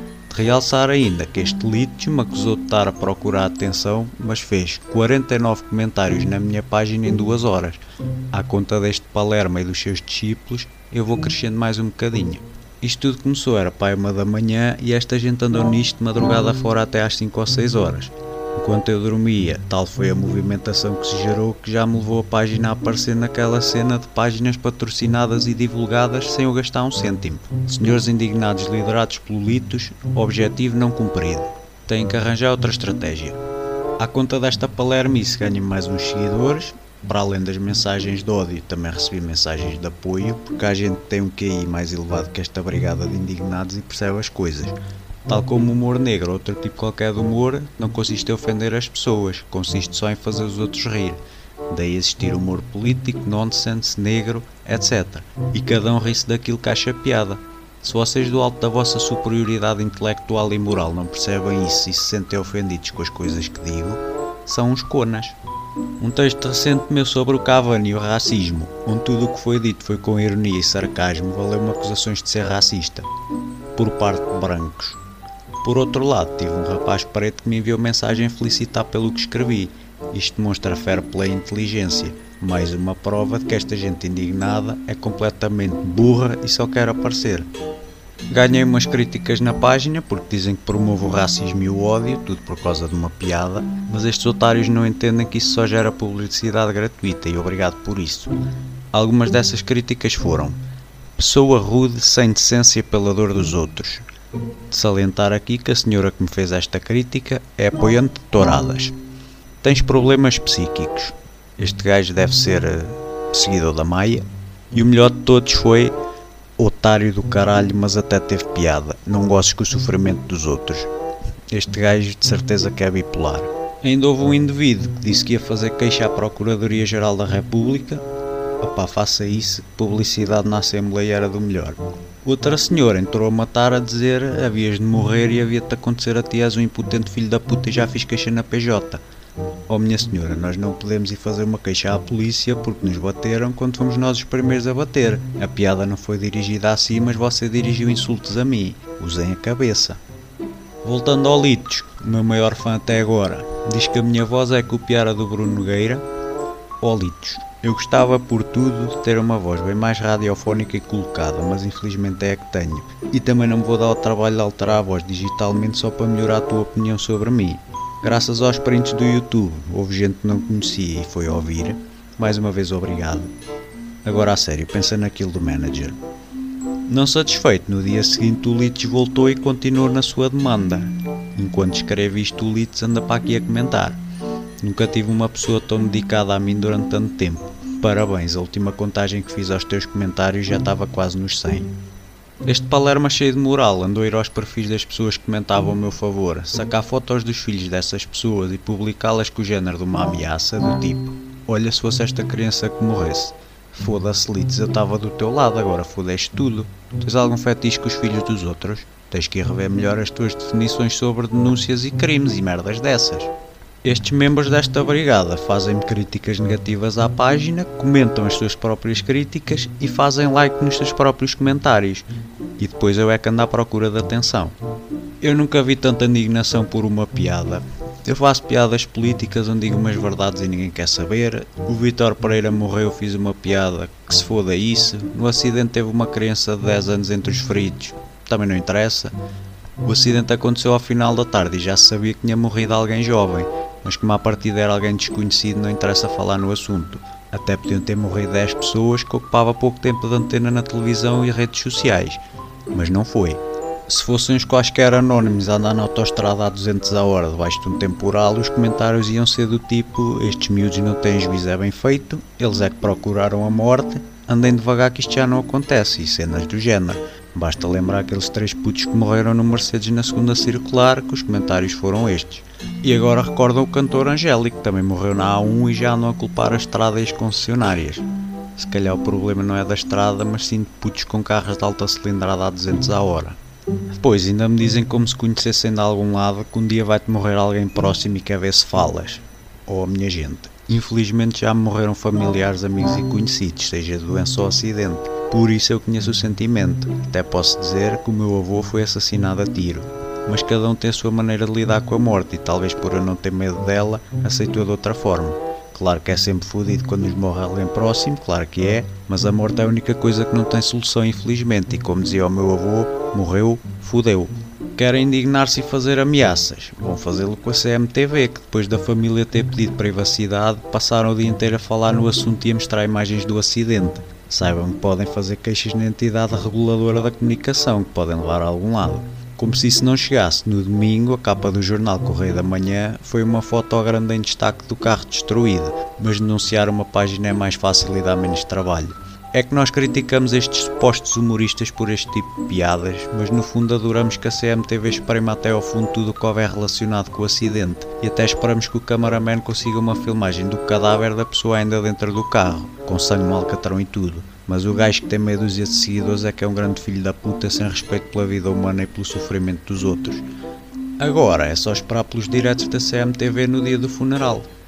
De realçar ainda que este Litz me acusou de estar a procurar atenção, mas fez 49 comentários na minha página em duas horas. À conta deste Palerma e dos seus discípulos, eu vou crescendo mais um bocadinho. Isto tudo começou, era pai uma da manhã e esta gente andou nisto de madrugada fora até às 5 ou 6 horas. Enquanto eu dormia, tal foi a movimentação que se gerou que já me levou a página a aparecer naquela cena de páginas patrocinadas e divulgadas sem eu gastar um cêntimo. Senhores indignados liderados pelo Litos, objetivo não cumprido. Têm que arranjar outra estratégia. À conta desta palermice ganho mais uns seguidores, para além das mensagens de ódio, também recebi mensagens de apoio, porque a gente tem um QI mais elevado que esta brigada de indignados e percebe as coisas. Tal como o humor negro ou outro tipo qualquer de humor, não consiste em ofender as pessoas, consiste só em fazer os outros rir. Daí existir humor político, nonsense, negro, etc. E cada um ri-se daquilo que acha piada. Se vocês do alto da vossa superioridade intelectual e moral não percebem isso e se sentem ofendidos com as coisas que digo, são uns conas. Um texto recente meu sobre o Cavani e o racismo, onde tudo o que foi dito foi com ironia e sarcasmo, valeu-me acusações de ser racista, por parte de brancos. Por outro lado, tive um rapaz preto que me enviou mensagem a felicitar pelo que escrevi. Isto demonstra fair play e inteligência. Mais uma prova de que esta gente indignada é completamente burra e só quer aparecer. Ganhei umas críticas na página porque dizem que promovo o racismo e o ódio, tudo por causa de uma piada, mas estes otários não entendem que isso só gera publicidade gratuita e obrigado por isso. Algumas dessas críticas foram: pessoa rude sem decência pela dor dos outros, salientar aqui que a senhora que me fez esta crítica é apoiante de touradas. Tens problemas psíquicos. Este gajo deve ser uh, seguidor da Maia. E o melhor de todos foi otário do caralho, mas até teve piada. Não gostes com o sofrimento dos outros. Este gajo de certeza que é bipolar. Ainda houve um indivíduo que disse que ia fazer queixa à Procuradoria-Geral da República. Opá, faça isso, publicidade na Assembleia era do melhor. Outra senhora entrou a matar a dizer havias de morrer e havia de acontecer a ti, és um impotente filho da puta e já fiz queixa na PJ. Oh minha senhora, nós não podemos ir fazer uma queixa à polícia porque nos bateram quando fomos nós os primeiros a bater. A piada não foi dirigida a si, mas você dirigiu insultos a mim. Usem a cabeça. Voltando ao Litos, o meu maior fã até agora, diz que a minha voz é copiar a do Bruno Nogueira. Ó Litos, eu gostava por tudo de ter uma voz bem mais radiofónica e colocada, mas infelizmente é a que tenho. E também não me vou dar o trabalho de alterar a voz digitalmente só para melhorar a tua opinião sobre mim. Graças aos prints do YouTube, houve gente que não conhecia e foi ouvir. Mais uma vez obrigado. Agora a sério, pensa naquilo do manager. Não satisfeito, no dia seguinte o Litz voltou e continuou na sua demanda. Enquanto escreve isto, o Litz anda para aqui a comentar. Nunca tive uma pessoa tão dedicada a mim durante tanto tempo. Parabéns, a última contagem que fiz aos teus comentários já estava quase nos 100. Este Palerma cheio de moral andou a ir aos perfis das pessoas que comentavam a meu favor, sacar fotos dos filhos dessas pessoas e publicá-las com o género de uma ameaça do tipo Olha se fosse esta criança que morresse. Foda-se, Litz, eu estava do teu lado, agora fodeste tudo. Tens algum fetiche com os filhos dos outros? Tens que ir rever melhor as tuas definições sobre denúncias e crimes e merdas dessas. Estes membros desta brigada fazem-me críticas negativas à página, comentam as suas próprias críticas e fazem like nos seus próprios comentários. E depois eu é que ando à procura de atenção. Eu nunca vi tanta indignação por uma piada. Eu faço piadas políticas onde digo umas verdades e ninguém quer saber. O Vitor Pereira morreu, fiz uma piada que se foda isso. No acidente teve uma criança de 10 anos entre os feridos. Também não interessa. O acidente aconteceu ao final da tarde e já se sabia que tinha morrido alguém jovem, mas como a partida era alguém desconhecido, não interessa falar no assunto. Até podiam ter morrido 10 pessoas que ocupava pouco tempo de antena na televisão e redes sociais, mas não foi. Se fossem os quaisquer anónimos a andar na autostrada a 200 a hora debaixo de um temporal, os comentários iam ser do tipo: Estes miúdos não têm juízo, é bem feito, eles é que procuraram a morte, andem devagar que isto já não acontece, e cenas do género. Basta lembrar aqueles três putos que morreram no Mercedes na segunda circular, que os comentários foram estes. E agora recordam o cantor Angélico, que também morreu na A1 e já andam a culpar a estrada e as concessionárias. Se calhar o problema não é da estrada, mas sim de putos com carros de alta cilindrada a 200 a hora. Depois ainda me dizem como se conhecessem de algum lado que um dia vai-te morrer alguém próximo e quer ver se falas. Ou a minha gente. Infelizmente já me morreram familiares, amigos e conhecidos, seja doença ou acidente. Por isso eu conheço o sentimento. Até posso dizer que o meu avô foi assassinado a tiro. Mas cada um tem a sua maneira de lidar com a morte e talvez por eu não ter medo dela, aceitou de outra forma. Claro que é sempre fodido quando nos morre alguém próximo, claro que é, mas a morte é a única coisa que não tem solução, infelizmente, e como dizia o meu avô, morreu, fodeu. Querem indignar-se e fazer ameaças? Vão fazê-lo com a CMTV, que depois da família ter pedido privacidade, passaram o dia inteiro a falar no assunto e a mostrar imagens do acidente. Saibam que podem fazer queixas na entidade reguladora da comunicação, que podem levar a algum lado. Como se isso não chegasse, no domingo, a capa do jornal Correio da Manhã foi uma foto ao grande em destaque do carro destruído, mas denunciar uma página é mais fácil e dá menos trabalho. É que nós criticamos estes supostos humoristas por este tipo de piadas, mas no fundo adoramos que a CMTV esprema até ao fundo tudo o que houver relacionado com o acidente e até esperamos que o cameraman consiga uma filmagem do cadáver da pessoa ainda dentro do carro, com sangue no alcatrão e tudo. Mas o gajo que tem meia dúzia de seguidores é que é um grande filho da puta sem respeito pela vida humana e pelo sofrimento dos outros. Agora é só esperar pelos diretos da CMTV no dia do funeral.